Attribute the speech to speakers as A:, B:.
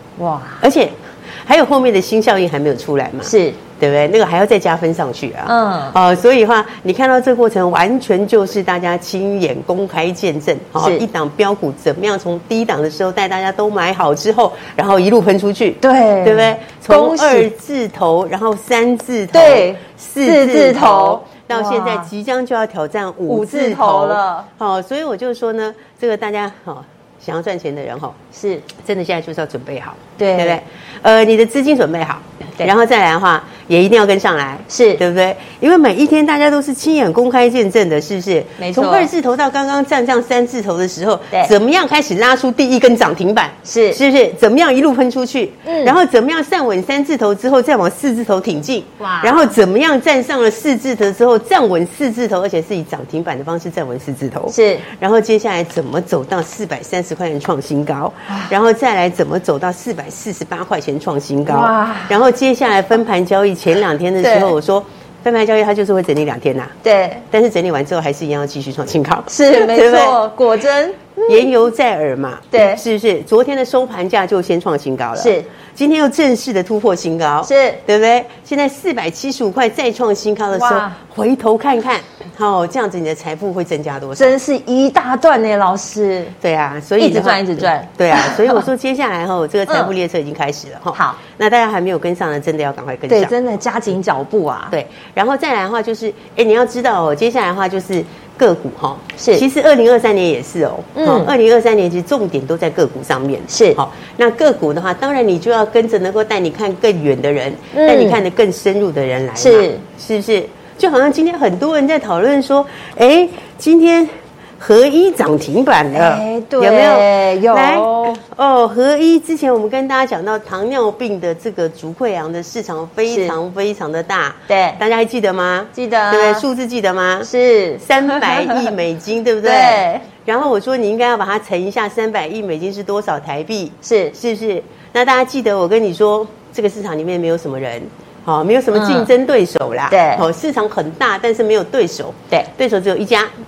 A: 哇，
B: 而且还有后面的新效应还没有出来嘛，
A: 是
B: 对不对？那个还要再加分上去啊。
A: 嗯
B: 哦，所以的话，你看到这个过程，完全就是大家亲眼公开见证，哦，
A: 是
B: 一档标股怎么样从低档的时候带大家都买好之后，然后一路喷出去，
A: 对
B: 对不对？
A: 恭
B: 从
A: 喜
B: 二字头，然后三字头，
A: 对
B: 四
A: 四字
B: 字
A: 头
B: 头。到现在
A: 哇
B: 即将就要挑战
A: 五
B: 五
A: 字
B: 字
A: 头
B: 头
A: 了
B: 了，哦，所以我就说呢，这个大家哦，想要赚钱的人哦，
A: 是
B: 真的现在就是要准备好，
A: 对
B: 对不对？呃，你的资金准备好，
A: 对
B: 然后再来的话，也一定要跟上来，
A: 是
B: 对不对？因为每一天大家都是亲眼公开见证的，是不是？
A: 没错
B: 从二字头到刚刚站上三字头的时候
A: 对，
B: 怎么样开始拉出第一根涨停板？
A: 是
B: 是不是？怎么样一路喷出去？
A: 嗯
B: 然后怎么样站稳三字头之后，再往四字头挺进？
A: 哇
B: 哇！然后怎么样站上了四字头之后，站稳四字头，而且是以涨停板的方式站稳四字头？
A: 是
B: 然后接下来怎么走到四百三十块钱创新高，然后再来怎么走到四百四十八块钱创新高
A: 哇，
B: 然后接下来分盘交易前两天的时
A: 对
B: 候，我说分盘交易它就是会整理两天呐、
A: 对，
B: 但是整理完之后还是一样要继续创新高，
A: 是没
B: 对不对
A: 错，果真
B: 言犹在耳嘛，
A: 对
B: 是不是？昨天的收盘价就先创新高了，
A: 是，
B: 今天又正式的突破新高，
A: 是
B: 对不对？现在四百七十五块再创新高的时候
A: 哇，
B: 回头看看，好、这样子你的财富会增加多少？
A: 真是一大段呢，老师。
B: 对啊，所以
A: 一直
B: 的话
A: 赚一直赚
B: 对啊，所以 我说接下来哈，这个财富列车已经开始了哈。
A: 好，
B: 那大家还没有跟上的，真的要赶快跟
A: 对，
B: 上。
A: 真的加紧脚步啊。
B: 对，然后再来的话就是，哎，你要知道哦，接下来的话就是个股哈、
A: 是
B: 其实二零二三年也是哦，
A: 嗯
B: 嗯，二零二三年其实重点都在个股上面，
A: 是
B: 好、那个股的话，当然你就要跟着能够带你看更远的人，
A: 嗯
B: 带你看得更深入的人来嘛，
A: 是
B: 是不是？就好像今天很多人在讨论说，哎，今天。合一涨停板了，
A: 哎对
B: 有没有？
A: 有
B: 来哦，合一之前我们跟大家讲到糖尿病的这个足溃疡的市场非常非常的大，
A: 对
B: 大家还记得吗？
A: 记得
B: 对不对？数字记得吗？
A: 是
B: 三百亿美 金，对不对？
A: 对。
B: 然后我说你应该要把它乘一下，三百亿美金是多少台币？
A: 是
B: 是不是？那大家记得我跟你说，这个市场里面没有什么人，好、没有什么竞争对手
A: 嗯
B: 啦。
A: 对
B: 好、市场很大，但是没有对手。
A: 对
B: 对手只有一家。